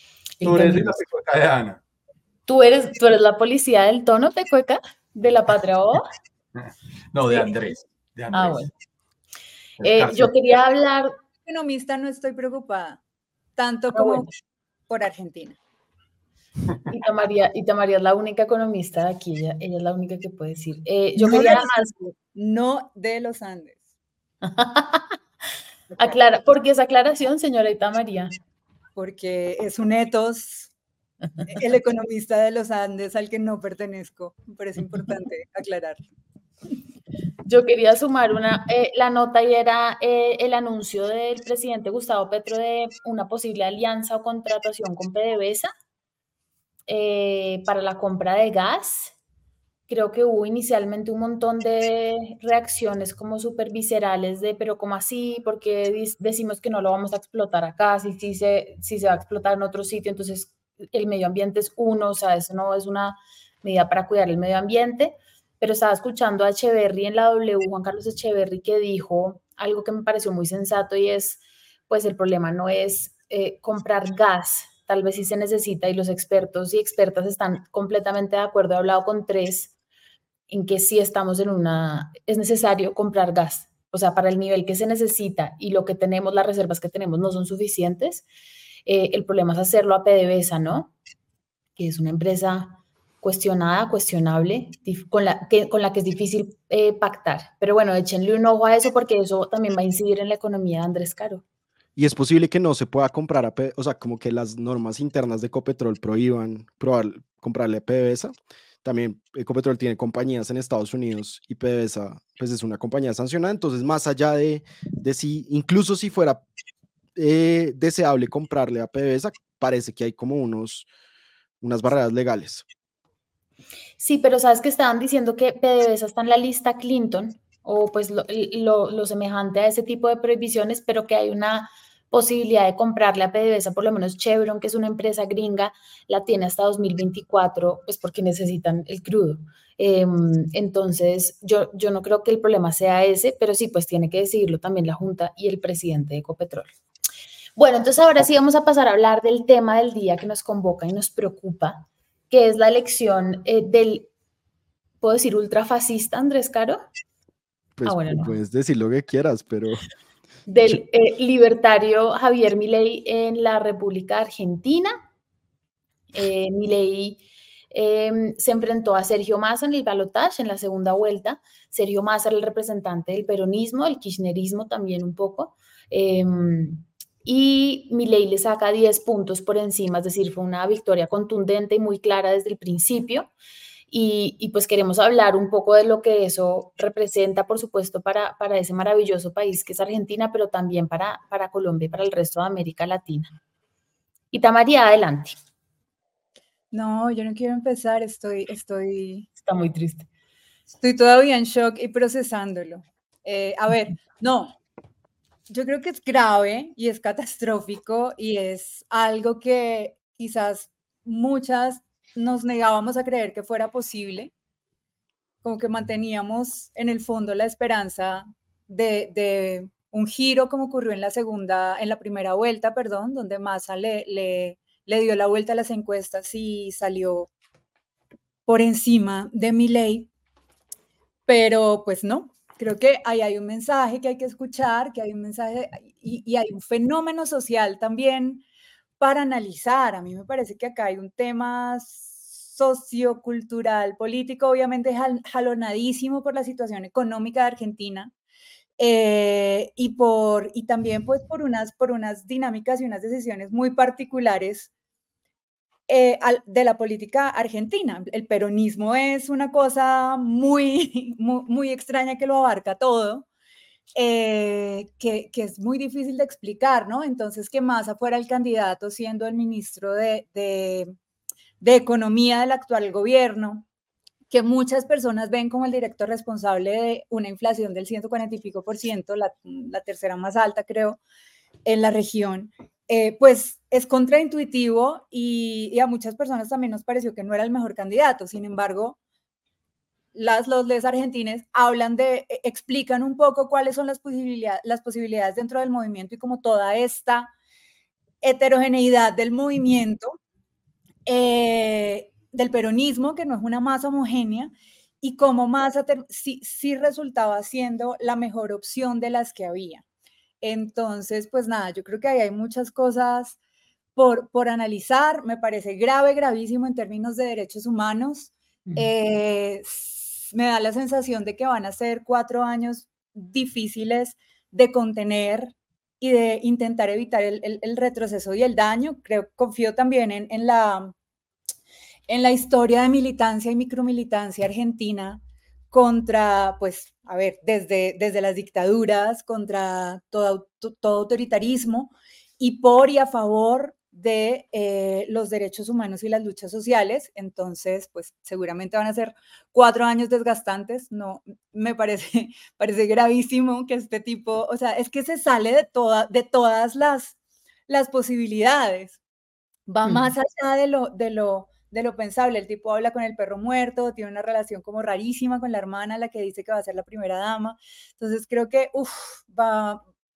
sobre eso y la de Ana. ¿Tú eres, ¿Tú eres la policía del tono, Tecueca? ¿De la patria No, de Andrés. De Ah, bueno. Eh, yo quería hablar. Economista, no estoy preocupada, tanto ah, como por Argentina. Ita María, María es la única economista de aquí, ella, es la única que puede decir. Eh, yo quería más. No de los Andes. Aclara, ¿Por qué esa aclaración, señora Ita María? Porque es un etos el economista de los Andes al que no pertenezco. Me parece importante aclarar. Yo quería sumar una, eh, la nota y era eh, el anuncio del presidente Gustavo Petro de una posible alianza o contratación con PDVSA eh, para la compra de gas. Creo que hubo inicialmente un montón de reacciones como súper viscerales de, pero ¿cómo así? Porque decimos que no lo vamos a explotar acá, si, si, se, si se va a explotar en otro sitio, entonces el medio ambiente es uno, o sea, eso no es una medida para cuidar el medio ambiente, pero estaba escuchando a Echeverry en la W, Juan Carlos Echeverry, que dijo algo que me pareció muy sensato y es, pues el problema no es eh, comprar gas, tal vez sí se necesita y los expertos y expertas están completamente de acuerdo, he hablado con tres en que sí estamos en una, es necesario comprar gas, o sea, para el nivel que se necesita y lo que tenemos, las reservas que tenemos no son suficientes. Eh, el problema es hacerlo a PDVSA, ¿no? Que es una empresa cuestionada, cuestionable, con la que, con la que es difícil eh, pactar. Pero bueno, échenle un ojo a eso porque eso también va a incidir en la economía de Andrés Caro. Y es posible que no se pueda comprar, a, o sea, como que las normas internas de Ecopetrol prohíban probar, comprarle a PDVSA. También Ecopetrol tiene compañías en Estados Unidos y PDVSA pues es una compañía sancionada. Entonces, más allá de, de si, incluso si fuera eh, deseable comprarle a PDVSA, parece que hay como unos, unas barreras legales. Sí, pero sabes que estaban diciendo que PDVSA está en la lista Clinton o pues lo, lo, semejante a ese tipo de prohibiciones, pero que hay una posibilidad de comprarle a PDVSA, por lo menos Chevron, que es una empresa gringa, la tiene hasta 2024, pues porque necesitan el crudo. Em, entonces, yo, yo no creo que el problema sea ese, pero sí, pues tiene que decidirlo también la Junta y el presidente de Ecopetrol. Bueno, entonces ahora sí vamos a pasar a hablar del tema del día que nos convoca y nos preocupa, que es la elección eh, del, ¿puedo decir ultrafascista Andrés Caro? Pues ah, puedes decir lo que quieras, pero... Del eh, libertario Javier Milei en la República Argentina. Eh, Milei em, se enfrentó a Sergio Massa en el balotaje en la segunda vuelta. Sergio Massa era el representante del peronismo, el kirchnerismo también un poco. Em, y Milei le saca 10 puntos por encima, es decir, fue una victoria contundente y muy clara desde el principio. Y, pues queremos hablar un poco de lo que eso representa, por supuesto, para, para ese maravilloso país que es Argentina, pero también para, para Colombia y para el resto de América Latina. Y Tamaría, adelante. No, yo no quiero empezar, estoy, estoy... Está muy triste. Estoy todavía en shock y procesándolo. Eh, a ver, no, yo creo que es grave y es catastrófico y es algo que quizás muchas nos negábamos a creer que fuera posible, como que manteníamos en el fondo la esperanza de, un giro como ocurrió en la segunda, en la primera vuelta, perdón, donde Massa le, le, dio la vuelta a las encuestas y salió por encima de mi ley, pero pues no, creo que ahí hay un mensaje que hay que escuchar, que hay un mensaje y, hay un fenómeno social también para analizar. A mí me parece que acá hay un tema sociocultural, político, obviamente jalonadísimo por la situación económica de Argentina. Eh, y, por, y también pues por unas, por unas dinámicas y unas decisiones muy particulares eh, de la política argentina. El peronismo es una cosa muy, muy, extraña que lo abarca todo. Eh, que, es muy difícil de explicar, ¿no? Entonces, que Massa fuera el candidato siendo el ministro de, Economía del actual gobierno, que muchas personas ven como el director responsable de una inflación del 140 y por ciento, la, tercera más alta, creo, en la región, eh, pues es contraintuitivo y, y, a muchas personas también nos pareció que no era el mejor candidato. Sin embargo, las, los les argentines hablan de, e, explican un poco cuáles son las, posibilidades, las posibilidades dentro del movimiento y como toda esta heterogeneidad del movimiento, eh, del peronismo, que no es una masa homogénea, y cómo Massa sí, sí resultaba siendo la mejor opción de las que había. Entonces, pues nada, yo creo que ahí hay muchas cosas por, por analizar. Me parece grave, gravísimo en términos de derechos humanos me da la sensación de que van a ser cuatro años difíciles de contener y de intentar evitar el, retroceso y el daño. Creo, confío también en, la, en la historia de militancia y micromilitancia argentina contra, pues, a ver, desde, desde las dictaduras, contra todo, todo autoritarismo y por y a favor de eh, los derechos humanos y las luchas sociales. Entonces, pues seguramente van a ser cuatro años desgastantes. No, me parece, parece gravísimo que este tipo, o sea, es que se sale de, toda, de todas las, las posibilidades. Va más allá de lo, de, lo, de lo pensable. El tipo habla con el perro muerto, tiene una relación como rarísima con la hermana, la que dice que va a ser la primera dama. Entonces creo que uf, va,